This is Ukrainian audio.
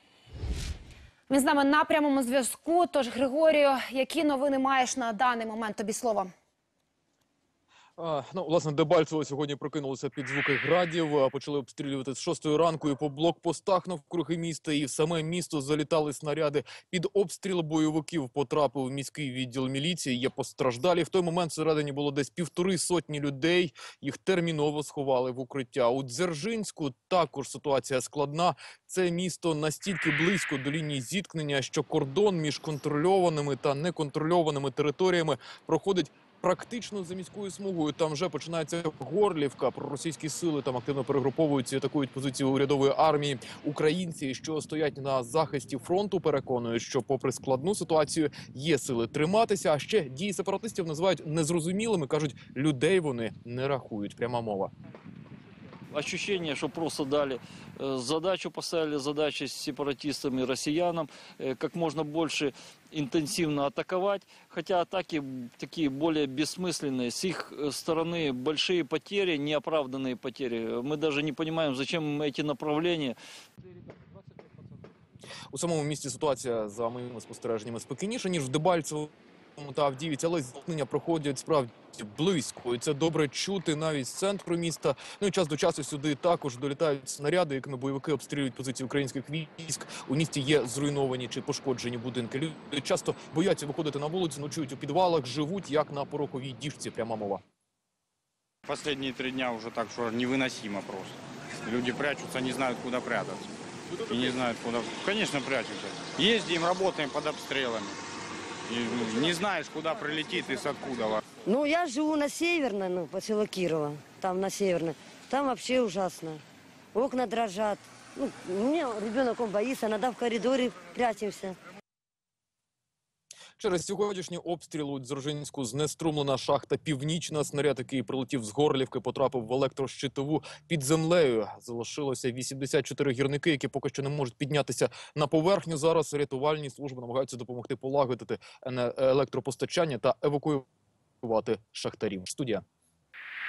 Він з нами на прямому зв'язку. Тож, Григорію, які новини маєш на даний момент? Тобі слово. Ну, власне, Дебальцево сьогодні прокинулося під звуки градів, почали обстрілювати з шостої ранку і по блокпостах навкруги міста, і в саме місто залітали снаряди. Під обстріл бойовиків потрапив міський відділ міліції. Є постраждалі. В той момент всередині було десь півтори сотні людей. Їх терміново сховали в укриття. У Дзержинську також ситуація складна. Це місто настільки близько до лінії зіткнення, що кордон між контрольованими та неконтрольованими територіями проходить практично за міською смугою. Там вже починається Горлівка. Проросійські сили там активно перегруповуються, і атакують позиції урядової армії. Українці, що стоять на захисті фронту, переконують, що, попри складну ситуацію, є сили триматися. А ще дії сепаратистів називають незрозумілими. кажуть, людей вони не рахують. Пряма мова ощущение, что просто дали э, задачу, поставили задачи с сепаратистами, россиянам, э, как можно больше интенсивно атаковать, хотя атаки такие более бессмысленные. С их э, стороны большие потери, неоправданные потери. Мы даже не понимаем, зачем эти направления. У самому місті ситуація за моїми спостереженнями спокійніша ніж в Дебальцево. Дебальцевому та Авдіївці, але зіткнення проходять справді близько. І це добре чути навіть з центру міста. Ну і час до часу сюди також долітають снаряди, якими бойовики обстрілюють позиції українських військ. У місті є зруйновані чи пошкоджені будинки. Люди часто бояться виходити на вулицю, ночують у підвалах, живуть як на пороховій діжці. Пряма мова. Последние три дня уже так, что невыносимо просто. Люди прячутся, не знают, куда прятаться. И не знают, куда... Конечно, прячемся. Ездим, работаем под обстрелами. Не знаешь, куда прилетит и с откуда. Ну, я живу на Северной, ну, поселок Кирова, там на Северной. Там вообще ужасно. Окна дрожат. Ну, меня ребенок, он боится, иногда в коридоре прячемся. Через сьогоднішній обстріл у Дзержинську знеструмлена шахта Північна. Снаряд, який прилетів з Горлівки, потрапив в електрощитову під землею. Залишилося 84 гірники, які поки що не можуть піднятися на поверхню. Зараз рятувальні служби намагаються допомогти полагодити електропостачання та евакуювати шахтарів. Студія.